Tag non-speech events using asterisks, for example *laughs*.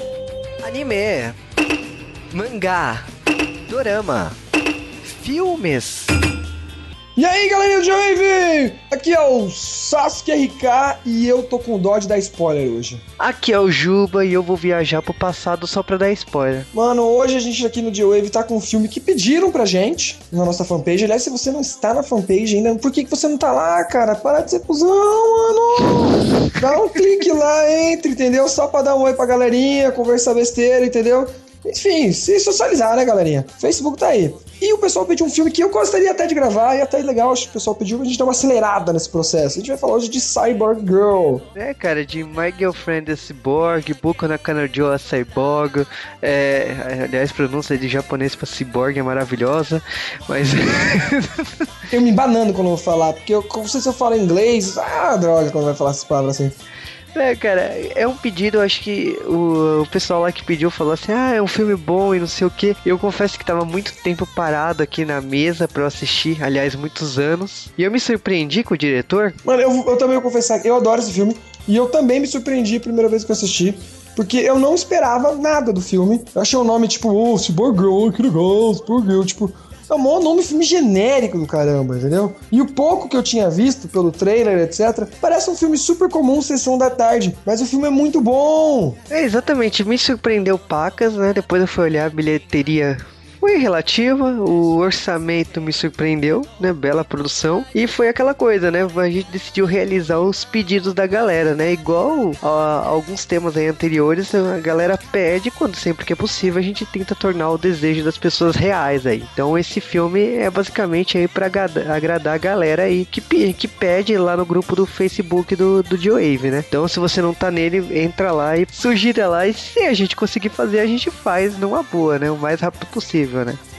Anime, mangá, dorama, filmes. E aí, galerinha do Wave! Aqui é o Sasuke RK e eu tô com dó de dar spoiler hoje. Aqui é o Juba e eu vou viajar pro passado só pra dar spoiler. Mano, hoje a gente aqui no Wave tá com um filme que pediram pra gente na nossa fanpage. Aliás, se você não está na fanpage ainda, por que, que você não tá lá, cara? Para de ser cuzão, mano! Dá um clique lá, *laughs* entre, entendeu? Só pra dar um oi pra galerinha, conversar besteira, entendeu? Enfim, se socializar, né, galerinha? Facebook tá aí. E o pessoal pediu um filme que eu gostaria até de gravar, e até legal, acho que o pessoal pediu, a gente dá uma acelerada nesse processo. A gente vai falar hoje de Cyborg Girl. É, cara, de My Girlfriend a Cyborg, Boku no Kanojo a Cyborg, é, aliás, pronúncia de japonês pra Cyborg é maravilhosa, mas... eu me embanando quando eu vou falar, porque eu não sei se eu falo inglês, ah, droga, quando vai falar essas palavras assim. É, cara, é um pedido, acho que o, o, pessoal lá que pediu falou assim: ah, é um filme bom e não sei o que. Eu confesso que tava muito tempo parado aqui na mesa pra eu assistir, aliás, muitos anos. E eu me surpreendi com o diretor. Mano, eu, eu também vou confessar, eu adoro esse filme. E eu também me surpreendi a primeira vez que eu assisti. Porque eu não esperava nada do filme. Eu achei o nome, tipo, oh, Cyborg Girl, que legal, Cyborg Girl. Tipo, é o maior nome filme genérico do caramba, entendeu? E o pouco que eu tinha visto pelo trailer, etc., parece um filme super comum, sessão da tarde. Mas o filme é muito bom. É, exatamente. Me surpreendeu pacas, né? Depois eu fui olhar a bilheteria foi relativa, o orçamento me surpreendeu, né? Bela produção. E foi aquela coisa, né? A gente decidiu realizar os pedidos da galera, né? Igual a, alguns temas aí anteriores, a galera pede quando sempre que é possível, a gente tenta tornar o desejo das pessoas reais aí. Então esse filme é basicamente aí para agradar a galera aí que, que pede lá no grupo do Facebook do, do Wave, né? Então se você não tá nele, entra lá e sugira lá e se a gente conseguir fazer, a gente faz numa boa, né? O mais rápido possível possível, né?